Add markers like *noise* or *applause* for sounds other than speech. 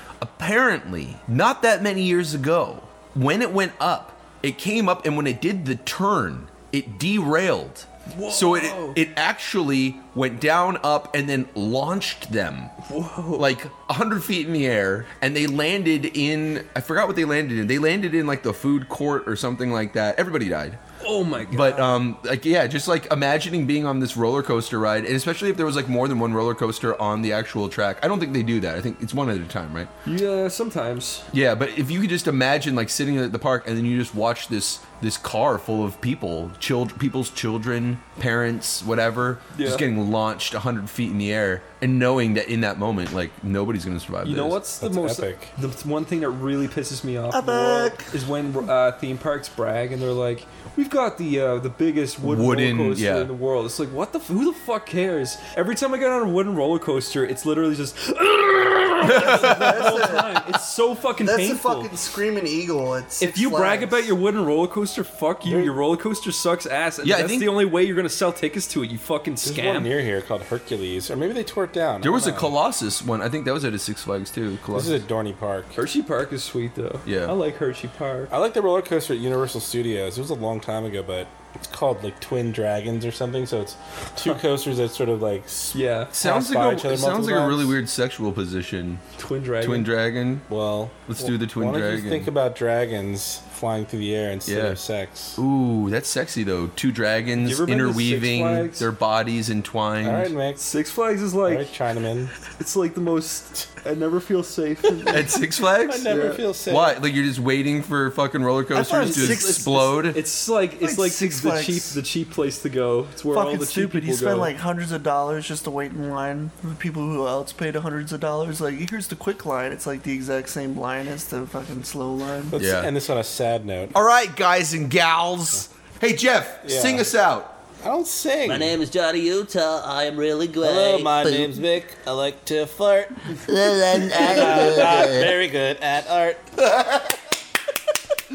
Apparently, not that many years ago, when it went up, it came up, and when it did the turn, it derailed. So it it actually went down, up, and then launched them Whoa. like hundred feet in the air, and they landed in I forgot what they landed in. They landed in like the food court or something like that. Everybody died. Oh my god. But um, like yeah, just like imagining being on this roller coaster ride, and especially if there was like more than one roller coaster on the actual track. I don't think they do that. I think it's one at a time, right? yeah, sometimes. Yeah, but if you could just imagine like sitting at the park and then you just watch this this car full of people, child, people's children, parents, whatever, Yeah. just getting launched 100 feet in the air and knowing that in that moment like nobody's going to survive You know this. what's the That's most epic. the one thing that really pisses me off in the world is when uh, theme parks brag and they're like, "We've got the uh, the biggest wooden, Wooden, roller coaster yeah. in the world." It's like, what the f- who the fuck cares? Every time I get on a wooden roller coaster, it's literally just. *laughs* the whole time. It's so fucking That's painful. a fucking screaming eagle. At Six if you brag Flags. about your wooden roller coaster, fuck you. Your roller coaster sucks ass, and Yeah, I that's think- the only way you're gonna sell tickets to it. You fucking There's one scam. near here called Hercules, or maybe they tore it down. I There don't was a know. Colossus one. I think that was at a Six Flags too. This Colossus. is at Dorney Park. Hershey Park is sweet though. Yeah. I like Hershey Park. I like the roller coaster at Universal Studios. It was a long time ago, but it's called like Twin Dragons or something. So it's two coasters that sort of like s- Yeah, sounds pass by like each a, other sounds multiple like a really times. weird sexual position. Twin Dragon. Twin dragon. Well, Let's do the Twin why don't Dragon. You think about dragons flying through the air instead Yeah. of sex. Ooh, that's sexy though. Two You dragons ever been to Six interweaving, Flags? their bodies entwined. All right, Max. Six Flags is All like right, Chinaman. it's like the most. I never feel safe. In At *laughs* Six I Flags? never feel safe. Why? Like you're just waiting for fucking roller coasters to Six- explode? it's like it's like Six the Flags. cheap the cheap place to go. It's where all fucking the stupid. cheap You people spend go. like hundreds of dollars just to wait in line for the people who else paid hundreds of dollars. Like here's the quick line. It's like the exact same line as the fucking slow line. Let's Yeah. end this on a sad note. All right, guys and gals. Hey Jeff, Yeah. sing us out. I don't sing. My name is Johnny Utah. I am really great. Hello, my Boop. name's Vic. I like to flirt. I'm *laughs* not I very good at art. *laughs*